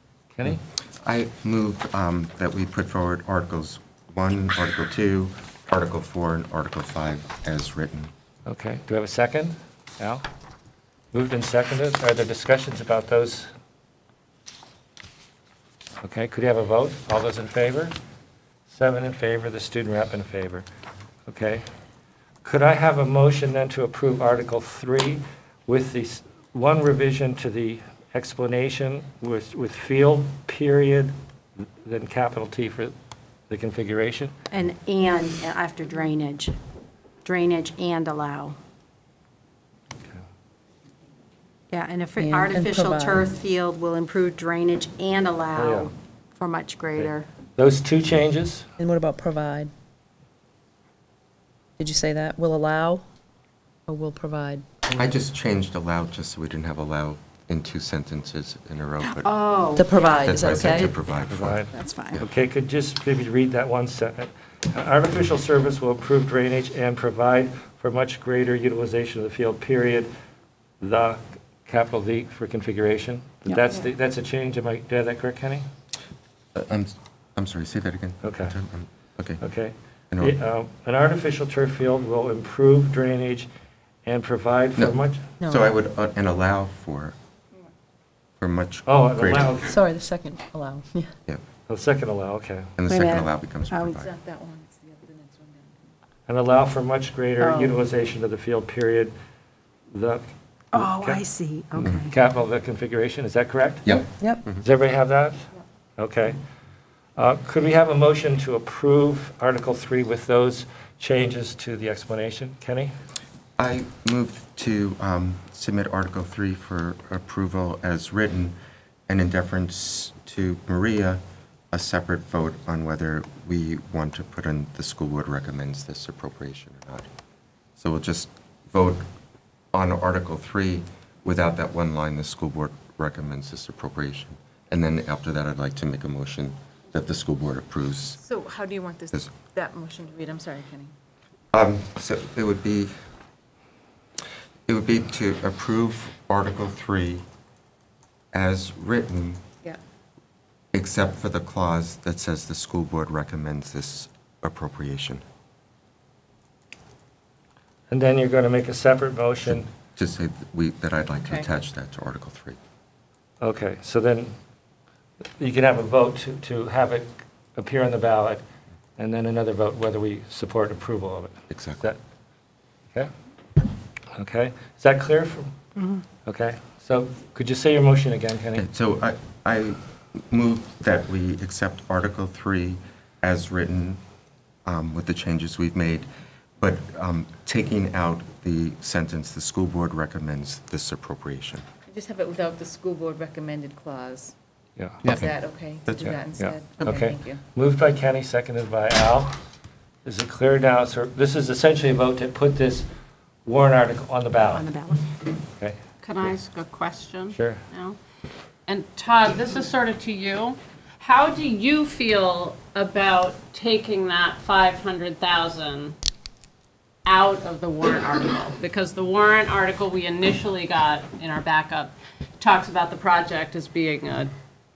Kenny? I move um, that we put forward Articles 1, Article 2, Article 4, and Article 5 as written. Okay, do we have a second? Al? Moved and seconded, are there discussions about those? Okay, could you have a vote? All those in favor? Seven in favor, the student rep in favor. Okay. Could I have a motion then to approve Article 3 with the, s- one revision to the explanation with, with field, period, then capital T for the configuration? And, and after drainage, drainage and allow. Yeah, and if And artificial provide. turf field will improve drainage and allow for much greater. Those two changes? And what about provide? Did you say that? Will allow or will provide? I just changed allow, just so we didn't have allow in two sentences in a row, Ah, but Oh, The provide, is that's what I that said to okay? provide for. Provide. that's fine. Okay, could just maybe read that one sentence. Artificial service will improve drainage and provide for much greater utilization of the field, period, the, capital V for configuration. That's, the- that's a change, am I, did I have that correct, Kenny? Uh, I'm, I'm sorry, say that again. Okay. Um, Okay. Okay. No. The, uh, An artificial turf field will improve drainage and provide for No. much, No. So I would, uh, and allow for, for much oh, and greater. allow, Sorry, the second allow. Yeah. Yeah, the second allow, okay. and the Wait a second minute. allow becomes Um, provide. that one, it's the other, the next one down. And allow for much greater Oh. utilization of the field, period, the, Oh, I see, okay. capital, the configuration, is that correct? Yep. Yep. Does everybody have that? Okay. Uh, Could we have a motion to approve Article 3 with those changes to the explanation? Kenny? I move to um, submit Article 3 for approval as written, and in deference to Maria, a separate vote on whether we want to put in, the school board recommends this appropriation or not. So we'll just vote on Article 3 without that one line, the school board recommends this appropriation. And then after that, I'd like to make a motion that the school board approves So how do you want this, Yes. that motion to read? I'm sorry, Kenny. Um, So it would be, it would be to approve Article 3 as written, Yeah. except for the clause that says the school board recommends this appropriation. And then you're going to make a separate motion. Just say that we, that I'd like to Okay. attach that to Article 3. Okay, so then you can have a vote to to have it appear on the ballot, and then another vote whether we support approval of it. Is Exactly. that, okay? Okay, is that clear? from- Okay, so could you say your motion again, Kenny? Okay, So I, I move that we accept Article 3 as written um, with the changes we've made, but um, taking out the sentence, the school board recommends this appropriation. Just have it without the school board recommended clause. Yeah. Is that okay? to That's Do right. that Yeah, instead? okay. Thank you. Moved by Kenny, seconded by Al. Is it clear now? So this is essentially a vote to put this warrant article on the On the ballot. ballot. Okay, Can I ask a question? Sure. No? And Todd, this is sort of to you. How do you feel about taking that 500,000 out of the warrant article? Because the warrant article we initially got in our backup talks about the project as being a,